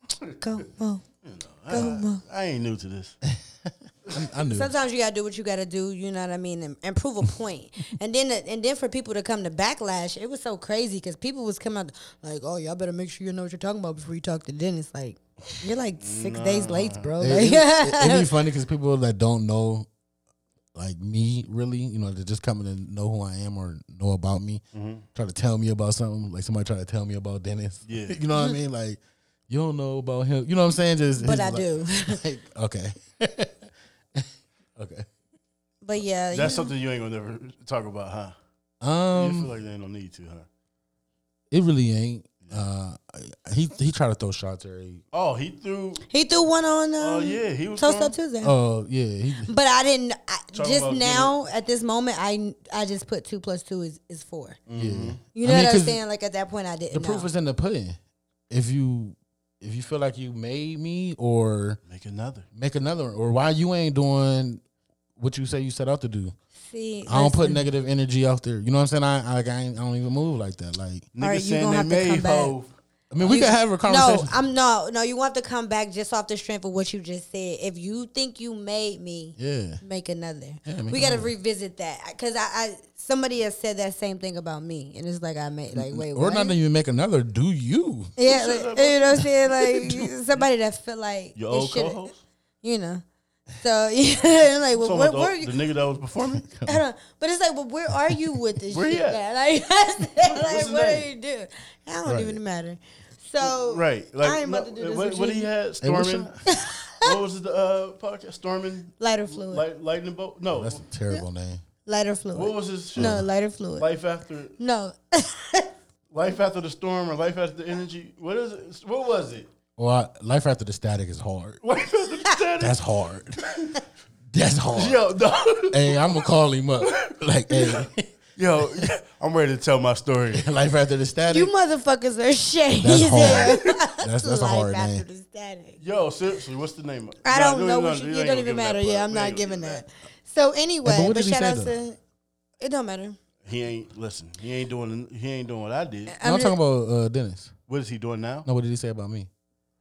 go Mo, go Mo. I ain't new to this. I knew. Sometimes you gotta do what you gotta do. You know what I mean, and, and prove a point. and then, and then for people to come to backlash, it was so crazy because people was coming out like, "Oh, y'all better make sure you know what you're talking about before you talk to Dennis." Like, you're like six days late, bro. It, Like, it, it, would be funny because people that don't know, like me, really, you know, they're just coming to know who I am or know about me, Mm-hmm. try to tell me about something. Like somebody try to tell me about Dennis. Yeah. you know what I mean? Like you don't know about him. You know what I'm saying? Just but it's I like- do. like, okay. okay. but yeah, That's you know, something you ain't gonna never talk about, huh? You feel Um, like there ain't no need to, huh? it really ain't. Uh, he he tried to throw shots at. you. Oh, he threw. he threw one on. Um, Oh yeah, he was. Toast throwing- Up Tuesday. Oh yeah, he, But I didn't. I, Talking just about now, at this moment, I I just put two plus two is, is four. Mm-hmm. yeah. You know Mm. I mean, what I'm 'cause saying? Like at that point, I didn't. The proof know. is in the pudding. If you if you feel like you made me or Make another. make another one, or why you ain't doing what you say you set out to do. See, I don't put listen. negative energy out there. You know what I'm saying? I I, I, ain't, I don't even move like that. Like Nigga right, you saying gonna they have made to come back. hoe. I mean, we You- could have a conversation. No, I'm no, no. You have to come back just off the strength of what you just said. If you think you made me, yeah. make another. Yeah, make we got to another. revisit that because I, I somebody has said that same thing about me, and it's like I made like wait, Or what? not even make another. Do you? yeah, like, you know what I'm saying? Like somebody that feel like Your it old should- co-host. you know. So yeah, like well, Talking where, about where the, you? the nigga that was performing. I don't- But it's like, well, where are you with this Where shit? he at? man? Like, like his what are you name? doing? I don't Right. even matter. So right. I ain't about no, to do this. What, with what you. he had? Hey, what's Storming. what was the uh, podcast? Storming. Lighter fluid. Light, lightning bolt. No. That's a terrible name. lighter fluid. What was his? shit? no, lighter fluid. Life after no. life after the storm or life after the energy. What is it? What was it? Well, I, life after the static is hard. Life after the static. That's hard. That's hard. Yo, no. Hey, I'm gonna call him up. Like, hey, Yo, I'm ready to tell my story. life after the static. you motherfuckers are shady. that's there. hard. that's that's a Life hard after name. the static. Yo, seriously, what's the name? of it? I Nah, don't no, know no, what you, no, ain't you don't gonna even give that matter. plug. Yeah, I'm We not ain't gonna giving give that. So anyway, Yeah, but what but did he shout say, out though? to it don't matter. He ain't listen. He ain't doing. He ain't doing what I did. No, I'm talking about uh, Dennis. What is he doing now? No, what did he say about me?